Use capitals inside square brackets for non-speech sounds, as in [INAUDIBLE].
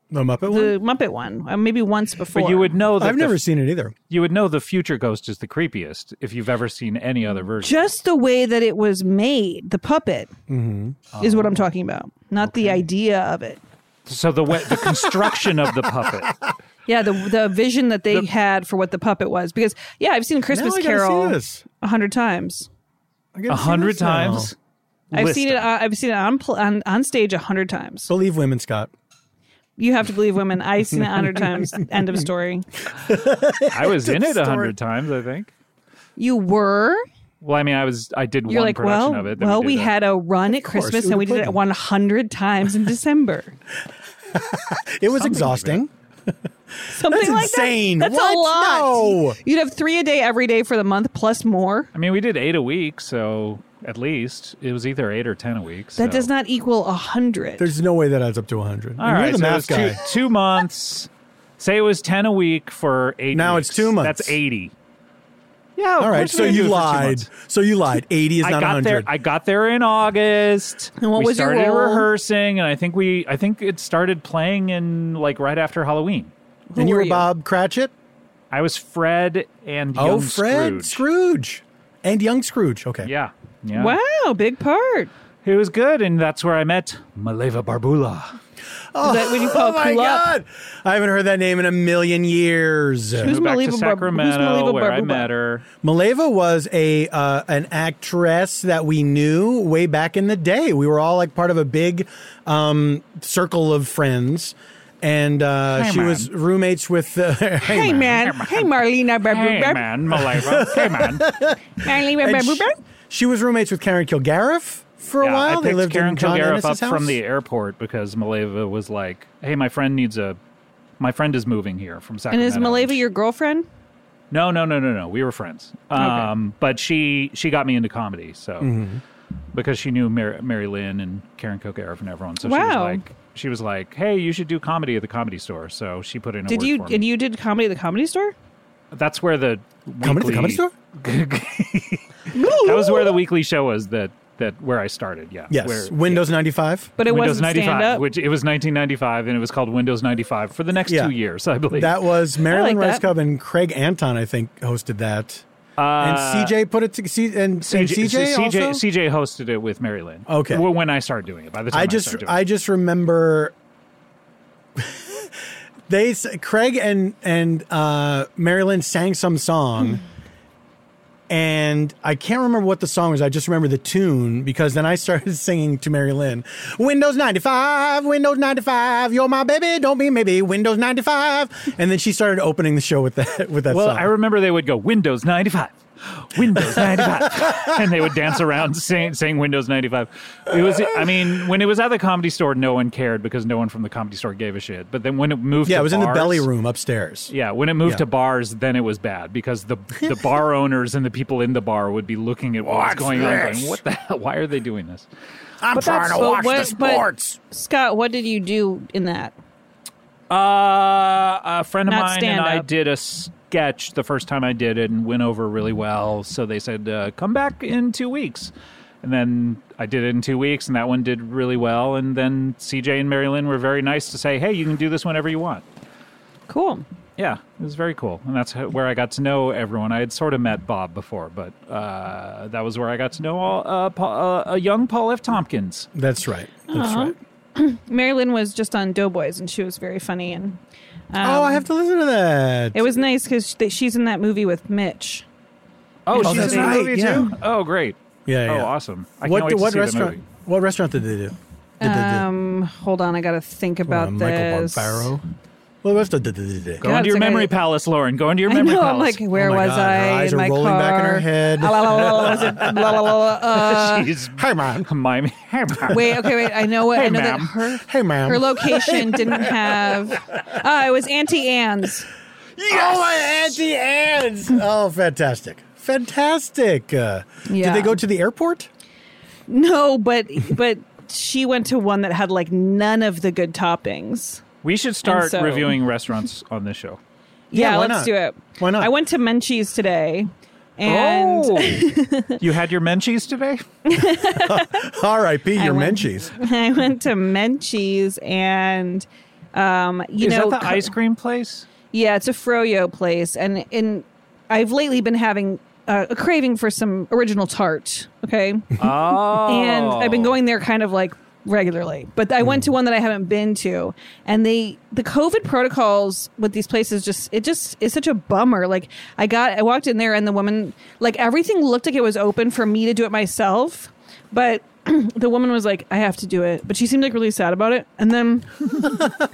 the Muppet one. the Muppet one. Uh, maybe once before. But you would know that I've the- never seen it either. you would know the future ghost is the creepiest if you've ever seen any other version. just the way that it was made. The puppet is Oh. what I'm talking about, not the idea of it. so the way, the construction of [LAUGHS] the puppet. Yeah, the the vision that they had for what the puppet was. Because yeah, I've seen Now Christmas I gotta see Carol this. a hundred times. I gotta A see hundred this now. times. I've List seen it. them. Uh, I've seen it on pl- on, on stage a hundred times. Believe women, Scott. You have to believe women. I've seen it a hundred times. End of [LAUGHS] story. I was in it a hundred times, I think. You were. Well, I mean, I was. I did You're one like, production well, of it. then well, did we a- had a run at course, Christmas who and we would did it blame 100 times [LAUGHS] in December. It was exhausting. Something That's like insane. that. That's What? a lot. No. You'd have three a day every day for the month plus more. I mean, we did eight a week, so at least it was either eight or ten a week. That so- does not equal a hundred. There's no way that adds up to hundred. All right, you're the so it was math guy. two, two months. Say it was ten a week for eight. Now weeks. it's two months. That's eighty. Yeah. of All right, course so we did you it for two lied. months. So you lied. [LAUGHS] Eighty is I not got there. hundred. I got there in August. And what we was your started role? rehearsing, and I think we, I think it started playing in like right after Halloween. Who And you were were Bob Cratchit. I was Fred and Oh, Young Fred Scrooge. Scrooge, and young Scrooge. Okay. Yeah, yeah. Wow, big part. It was good, and that's where I met Maleva Barbula. Is that what you [LAUGHS] call Oh my cool up? God! I haven't heard that name in a million years. Who's Moved back to Maleva Bar- who's Sacramento, Maleva where I Barbuba? met her. Maleva was a uh, an actress that we knew way back in the day. We were all like part of a big um, circle of friends, and uh, Hey, she man. was roommates with. Uh, [LAUGHS] hey, Hey man, hey Marlena, Hey Barbuba. man, Maleva. Hey man. Marlena, And she, Barbuba. she was roommates with Karen Kilgariff for a Yeah, I while. picked They lived Karen in John Kilgariff Ennis's up house. from the airport because Maleva was like, "Hey, my friend needs a, my friend is moving here from And Sacramento." is Maleva your girlfriend? No, no, no, no, no. We were friends. Um, But she she got me into comedy, so Mm-hmm. because she knew Mary, Mary Lynn and Karen Kilgariff and everyone, so she was Wow. like, she was like, "Hey, you should do comedy at the Comedy Store." So she put in. A Did word you for me. and you did comedy at the comedy store? That's where the Comedy at the Comedy Store? that was where the weekly show was that that where I started. Yeah. Yes. Where, Windows 95. But it Windows wasn't stand up. which it was 1995, and it was called Windows 95 for the next Yeah. two years, I believe. That was Marilyn like Rice that. Cub and Craig Anton, I think, hosted that. Uh, and CJ put it to C- and CJ, and CJ, CJ, also? CJ hosted it with Mary Lynn. Okay. Well, when I started doing it, by the time I, I just started doing I it. just remember [LAUGHS] they s- Craig and and uh, Marilyn sang some song, and I can't remember what the song was. I just remember the tune because then I started [LAUGHS] singing to Marilyn. Windows ninety five, Windows ninety five, you're my baby, don't be maybe Windows ninety five, and then she started opening the show with that [LAUGHS] with that Well, song. I remember they would go Windows 95, Windows [LAUGHS] 95, and they would dance around saying, saying Windows 95. It was, I mean, when it was at the comedy store, no one cared because no one from the comedy store gave a shit. But then when it moved, yeah, to it was in the bars- belly room upstairs. Yeah, when it moved Yeah. to bars, then it was bad because the the bar owners and the people in the bar would be looking at what was going on, going, "What the hell? Why are they doing this?" I'm trying But what- but- Scott, what did you do in that? Uh, a friend of Not mine and I stand-up. did a sketch the first time I did it and went over really well. So they said, uh, come back in two weeks. And then I did it in two weeks, and that one did really well. And then CJ and Mary Lynn were very nice to say, hey, you can do this whenever you want. Cool. Yeah, it was very cool. And that's how- where I got to know everyone. I had sort of met Bob before, but uh, that was where I got to know all, uh, Paul, uh, a young Paul F. Tompkins. That's right. That's right. Marilyn was just on Doughboys, and she was very funny. And um, oh, I have to listen to that. It was nice because she's in that movie with Mitch. Oh, Oh, she's that's in the right, movie yeah. too? Oh, great. Yeah, yeah, oh, yeah. awesome. I what can't wait to what see the restaurant? movie. What restaurant did they do? Did they do? Um, hold on, I gotta think about Uh, this. Michael Bonfaro. What restaurant did they do? Go God, into your it's like memory I- palace, Lauren. Go into your I memory know. I'm palace. like, where Oh my was God, I? her eyes in are my rolling car. Ah, back in her head. La, la, la, la, la, was it- la, la, la, la, [LAUGHS] uh, [LAUGHS] Jeez. Hey, ma'am. My, hey, ma'am. wait, okay, wait. I know what Hey, I know that ma'am. her Hey, ma'am. her [LAUGHS] location didn't have. Uh, it was Auntie Anne's. Oh, Auntie Anne's. oh, fantastic. Fantastic. Uh, Yeah. Did they go to the airport? No, but but she went to one that had like none of the good toppings. We should start so- reviewing restaurants on this show. Yeah, why let's not? do it. Why not? I went to Menchie's today, and [LAUGHS] oh, you had your Menchie's today? R.I.P. Your went- Menchie's. [LAUGHS] I went to Menchie's and um you Is know that the co- ice cream place? yeah it's a froyo place and and I've lately been having uh, a craving for some original tart okay Oh, and I've been going there kind of like regularly but I went to one that I haven't been to and they the covid protocols with these places just it just is such a bummer like I got I walked in there and the woman like everything looked like it was open for me to do it myself but [CLEARS THROAT] the woman was like I have to do it but she seemed like really sad about it and [LAUGHS] then